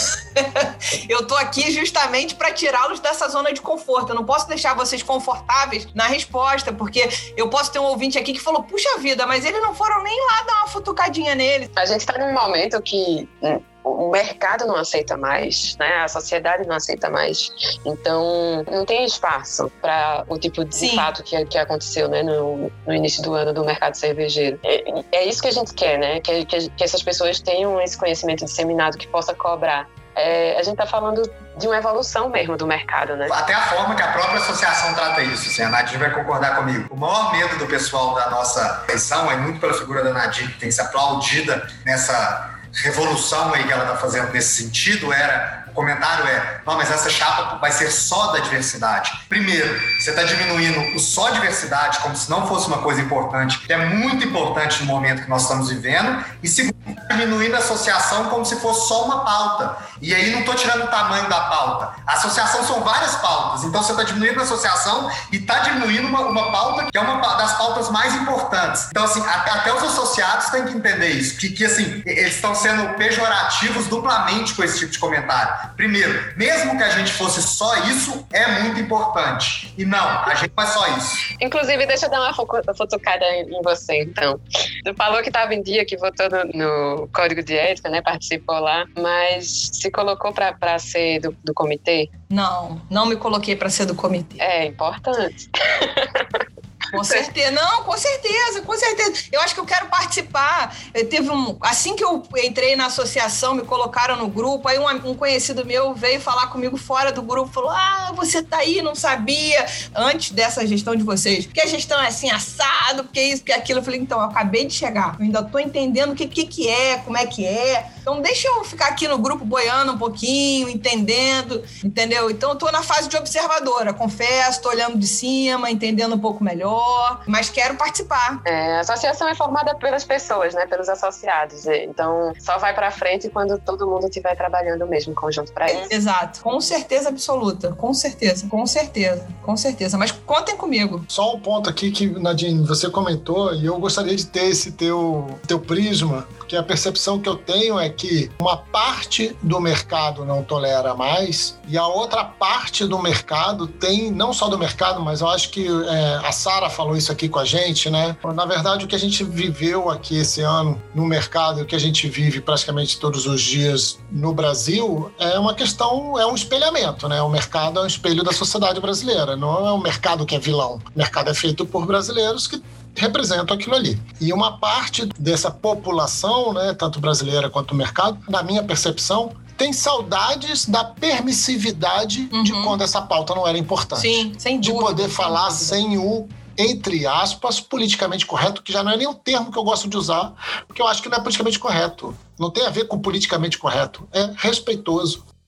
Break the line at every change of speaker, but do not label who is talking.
eu tô aqui justamente para tirá-los dessa zona de conforto. Eu não posso deixar vocês confortáveis na resposta, porque eu posso ter um ouvinte aqui que falou: puxa vida, mas eles não foram nem lá dar uma futucadinha nele.
A gente tá num momento que hum, o mercado não aceita mais, né? A sociedade não aceita mais. Então, não tem espaço para o tipo de Sim. fato que, que aconteceu, né, no, no início do ano do mercado cervejeiro. É, é isso que a gente quer, né? Que, que, que essas pessoas tenham esse conhecimento disseminado que possa cobrar. É, a gente está falando de uma evolução mesmo do mercado, né?
Até a forma que a própria associação trata isso, assim, a Nadir vai concordar comigo. O maior medo do pessoal da nossa eleição é muito pela figura da Nadir, que tem se aplaudida nessa revolução aí que ela está fazendo nesse sentido era o comentário é: não, mas essa chapa vai ser só da diversidade. Primeiro, você está diminuindo o só diversidade como se não fosse uma coisa importante, que é muito importante no momento que nós estamos vivendo. E segundo, diminuindo a associação como se fosse só uma pauta. E aí não estou tirando o tamanho da pauta. A associação são várias pautas. Então você está diminuindo a associação e está diminuindo uma, uma, pauta que é uma das pautas mais importantes. Então, assim, até, até os associados têm que entender isso. Que, que assim, eles estão sendo pejorativos duplamente com esse tipo de comentário. Primeiro, mesmo que a gente fosse só isso, é muito importante. E não, a gente faz só isso.
Inclusive, deixa eu dar uma futucada em você, então. Tu falou que estava em dia, que votou no, código de ética, né? Participou lá, mas se colocou para ser do, do comitê?
Não, não me coloquei para ser do comitê.
É importante.
Com certeza, não, com certeza, com certeza. Eu acho que eu quero participar. Eu teve um, assim que eu entrei na associação, me colocaram no grupo, aí um, um, conhecido meu veio falar comigo fora do grupo, falou: "Ah, você tá aí, não sabia antes dessa gestão de vocês, porque a gestão é assim assado, porque isso, porque aquilo". Eu falei: "Então, eu acabei de chegar. Eu ainda tô entendendo o que que, que é, como é que é. Então, deixa eu ficar aqui no grupo boiando um pouquinho, entendendo, entendeu? Então, eu tô na fase de observadora, confesso, tô olhando de cima, entendendo um pouco melhor mas quero participar.
É, a associação é formada pelas pessoas, né, pelos associados. Então, só vai para frente quando todo mundo estiver trabalhando mesmo conjunto para isso.
Exato, com certeza absoluta, com certeza, com certeza, com certeza. Mas contem comigo.
Só um ponto aqui que, Nadine, você comentou, e eu gostaria de ter esse teu, teu prisma, porque a percepção que eu tenho é que uma parte do mercado não tolera mais e a outra parte do mercado tem, não só do mercado, mas eu acho que é, a Sara falou isso aqui com a gente, né? Na verdade, o que a gente viveu aqui esse ano no mercado, o que a gente vive praticamente todos os dias no Brasil, é uma questão, é um espelhamento, né? O mercado é um espelho da sociedade brasileira, não é um mercado que é vilão. O mercado é feito por brasileiros que representam aquilo ali. E uma parte dessa população, né, tanto brasileira quanto o mercado, na minha percepção, tem saudades da permissividade uhum. de quando essa pauta não era importante.
Sim, sem dúvida.
De poder falar sem o entre aspas, politicamente correto, que já não é nem o termo que eu gosto de usar, porque eu acho que não é politicamente correto. Não tem a ver com politicamente correto. É respeitoso.